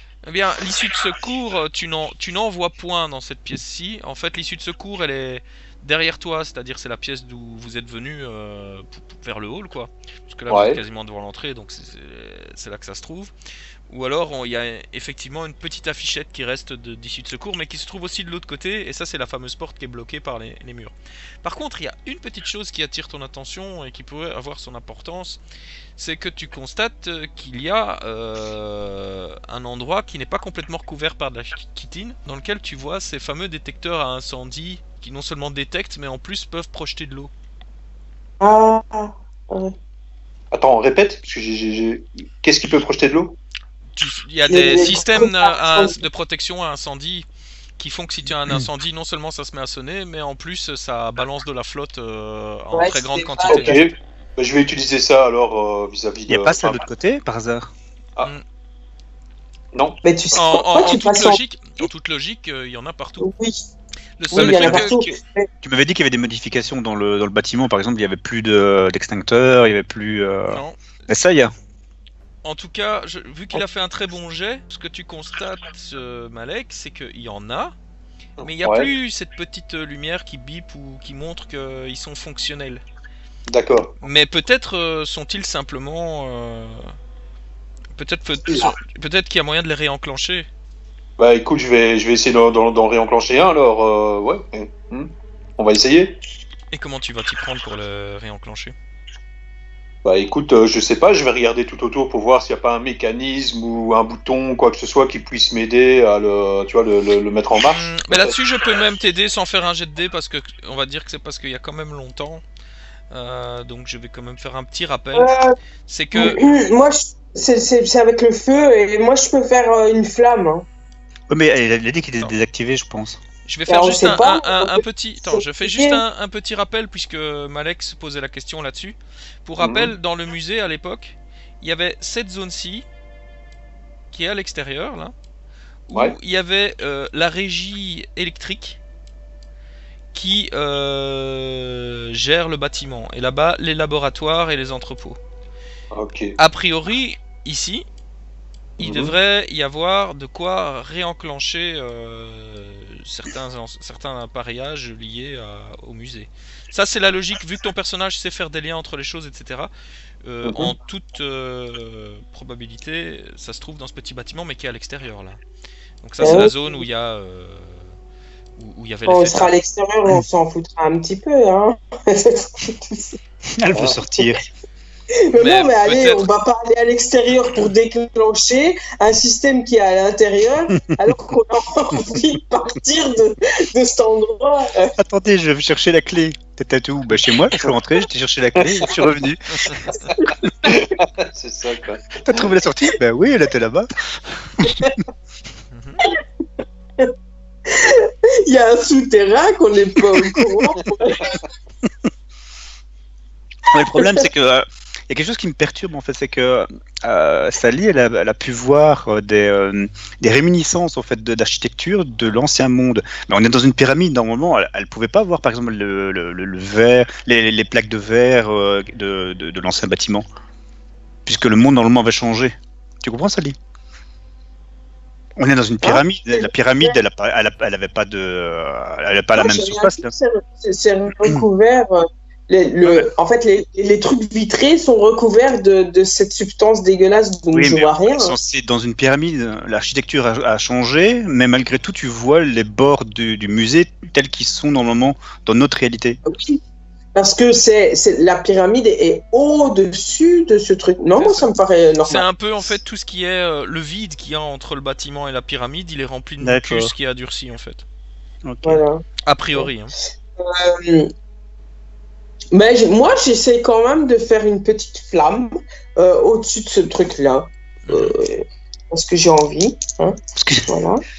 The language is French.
Eh bien, l'issue de secours, euh, tu n'en, tu n'en vois point dans cette pièce-ci. En fait, l'issue de secours, elle est derrière toi, c'est-à-dire c'est la pièce d'où vous êtes venu euh, vers le hall, quoi. Parce que là, vous Ouais. êtes quasiment devant l'entrée, donc c'est, là que ça se trouve. Ou alors, il y a effectivement une petite affichette qui reste de- d'issue de secours, mais qui se trouve aussi de l'autre côté, et ça, c'est la fameuse porte qui est bloquée par les, les murs. Par contre, il y a une petite chose qui attire ton attention et qui pourrait avoir son importance, c'est que tu constates euh, qu'il y a euh, un endroit qui n'est pas complètement recouvert par de la ch- chitine, dans lequel tu vois ces fameux détecteurs à incendie qui non seulement détectent, mais en plus peuvent projeter de l'eau. Ah, ah, ouais. Attends, répète, parce que j'ai- Qu'est-ce qui peut projeter de l'eau? Il y a Il y a des des systèmes gros à- à- incendie. de protection à incendie qui font que si tu as un incendie, non seulement ça se met à sonner, mais en plus ça balance de la flotte euh, en Ouais, très grande quantité. Ok. Bah, je vais utiliser ça, alors, euh, vis-à-vis Il n'y a de... pas ça de l'autre côté, par hasard? Non Mais tu sais En, en- en toute logique, en toute logique, euh, il y en a partout. Oui, oui, seul il y en a truc, partout. qui- Tu m'avais dit qu'il y avait des modifications dans le, dans le bâtiment, par exemple, il y avait plus de- d'extincteurs, il y avait plus. euh, non, Et ça, il y a. En tout cas, je- vu qu'il a fait un très bon jet, ce que tu constates, euh, Malek, c'est qu'il y en a, mais il n'y a Ouais. plus cette petite lumière qui bip ou qui montre qu'ils sont fonctionnels. D'accord. Mais peut-être euh, sont-ils simplement... euh, Peut-être peut-être qu'il y a moyen de les réenclencher. Bah, écoute, je vais, je vais essayer d'en, réenclencher un, alors, euh, ouais. Hmm. On va essayer. Et comment tu vas t'y prendre pour le réenclencher? Bah écoute, euh, je sais pas, je vais regarder tout autour pour voir s'il n'y a pas un mécanisme ou un bouton, quoi que ce soit, qui puisse m'aider à le, tu vois, le, le- le mettre en marche. Hmm, Mais là-dessus, je peux même t'aider sans faire un jet de dés parce que on va dire que c'est parce qu'il y a quand même longtemps. Euh, donc je vais quand même faire un petit rappel. Euh, C'est que moi, je- c'est- c'est c'est avec le feu et moi, je peux faire euh, une flamme. hein. Mais elle a dit qu'il était désactivé, je pense. Je vais faire juste un, pas, un- un- on un peut- petit. Attends, je fais juste un, un petit rappel puisque Malek se posait la question là-dessus. Pour rappel, dans le musée à l'époque, il y avait cette zone-ci qui est à l'extérieur là, où Ouais. il y avait euh, la régie électrique qui euh, gère le bâtiment et là-bas les laboratoires et les entrepôts. Ok. A priori, ici, il Mhm. devrait y avoir de quoi réenclencher euh, certains, certains appareillages liés à- au musée. Ça, c'est la logique, vu que ton personnage sait faire des liens entre les choses, etc. euh, Mhm. En toute euh, probabilité, ça se trouve dans ce petit bâtiment, mais qui est à l'extérieur, là. Donc ça, c'est la zone où il y a... euh, où- où il y avait on sera à l'extérieur, on s'en foutra un petit peu. Hein. Elle veut sortir. mais, Mais non, mais allez, on va pas aller à l'extérieur pour déclencher un système qui est à l'intérieur, alors qu'on a envie de partir de, de cet endroit. Attendez, je vais chercher la clé. T'étais où? Bah chez moi, je suis rentré, j'étais chercher la clé, je suis revenu. C'est ça, quoi. T'as trouvé la sortie? Bah oui, elle était là-bas. Il y a un souterrain qu'on n'est pas au courant. Mais le problème, c'est que euh, y a quelque chose qui me perturbe en fait, c'est que euh, Sally, elle a, elle a pu voir euh, des, euh, des réminiscences en fait d'architecture de l'ancien monde. Mais on est dans une pyramide normalement, elle, elle pouvait pas voir par exemple le, le, le- le verre, les, les plaques de verre euh, de, de, de l'ancien bâtiment, puisque le monde normalement avait changé. Tu comprends Sally? On est dans une pyramide. La pyramide, elle, a pas, elle, a- elle avait pas de, elle a pas la même surface. c'est recouvert. Les- le, en fait, les, les trucs vitrés sont recouverts de, de cette substance dégueulasse dont Oui, je vois rien. censé- dans une pyramide, l'architecture a, a changé, mais malgré tout, tu vois les bords du, du musée tels qu'ils sont normalement dans notre réalité. Oui. Parce que c'est, c'est la pyramide est au-dessus de ce truc. Non, moi ça me paraît C'est normal. un peu en fait tout ce qui est euh, le vide qu'il y a entre le bâtiment et la pyramide, il est rempli de mucus qui a durci en fait. Ok. Voilà. A priori. hein. Euh, mais moi, j'essaie quand même de faire une petite flamme euh, au-dessus de ce truc-là. Euh, parce que j'ai envie. Hein, Parce que voilà.